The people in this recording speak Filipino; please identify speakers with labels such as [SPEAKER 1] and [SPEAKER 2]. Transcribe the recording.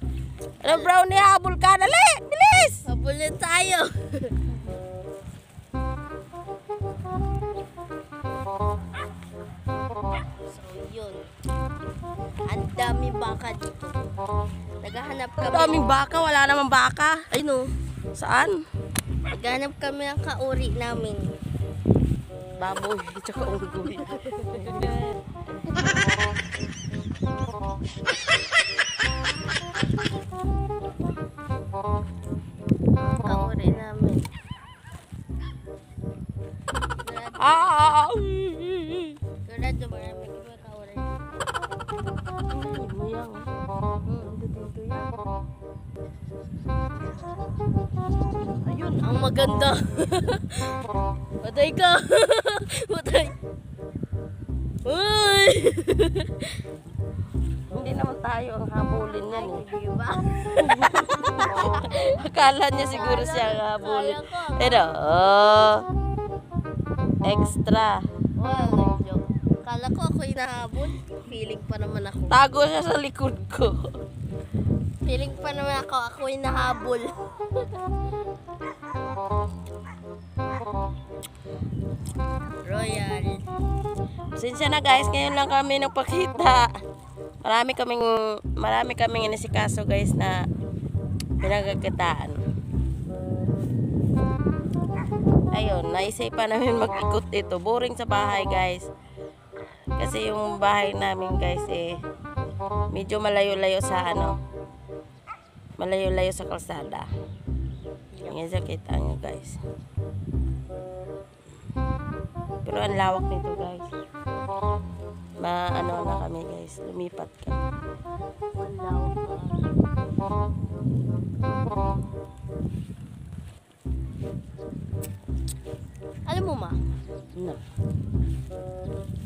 [SPEAKER 1] Ano brownie habol ka dali? Bilis!
[SPEAKER 2] Habulin tayo. Ang dami baka dito. Naghahanap
[SPEAKER 1] Ang
[SPEAKER 2] kami.
[SPEAKER 1] daming baka, wala namang baka.
[SPEAKER 2] Ay no.
[SPEAKER 1] Saan?
[SPEAKER 2] Naghahanap kami ng kauri namin.
[SPEAKER 1] Baboy, tsaka unggoy.
[SPEAKER 2] Kauri namin.
[SPEAKER 1] Ah!
[SPEAKER 2] Kurado marami kami kauri.
[SPEAKER 1] Buyang.
[SPEAKER 2] Ayun, ang maganda. Patay ka. Patay. Uy!
[SPEAKER 1] Hindi naman tayo ang habulin yan eh. Akala niya siguro siya ang habulin. Pero, oh, extra.
[SPEAKER 2] Nag-joke. Kala ko ako hinahabol. Feeling pa naman ako.
[SPEAKER 1] Tago siya sa likod ko.
[SPEAKER 2] Feeling pa naman ako ako hinahabol. Royal.
[SPEAKER 1] Pasensya na guys, ngayon lang kami nagpakita. Marami kaming marami kaming inisikaso guys na pinagkakitaan. Ayun, naisipan namin mag-ikot dito. Boring sa bahay guys. Kasi yung bahay namin guys eh medyo malayo-layo sa ano. Malayo-layo sa kalsada. Yan sa kita nyo guys. Pero ang lawak nito guys. Maano na kami guys. Lumipat kami.
[SPEAKER 2] Alam mo ma,
[SPEAKER 1] No.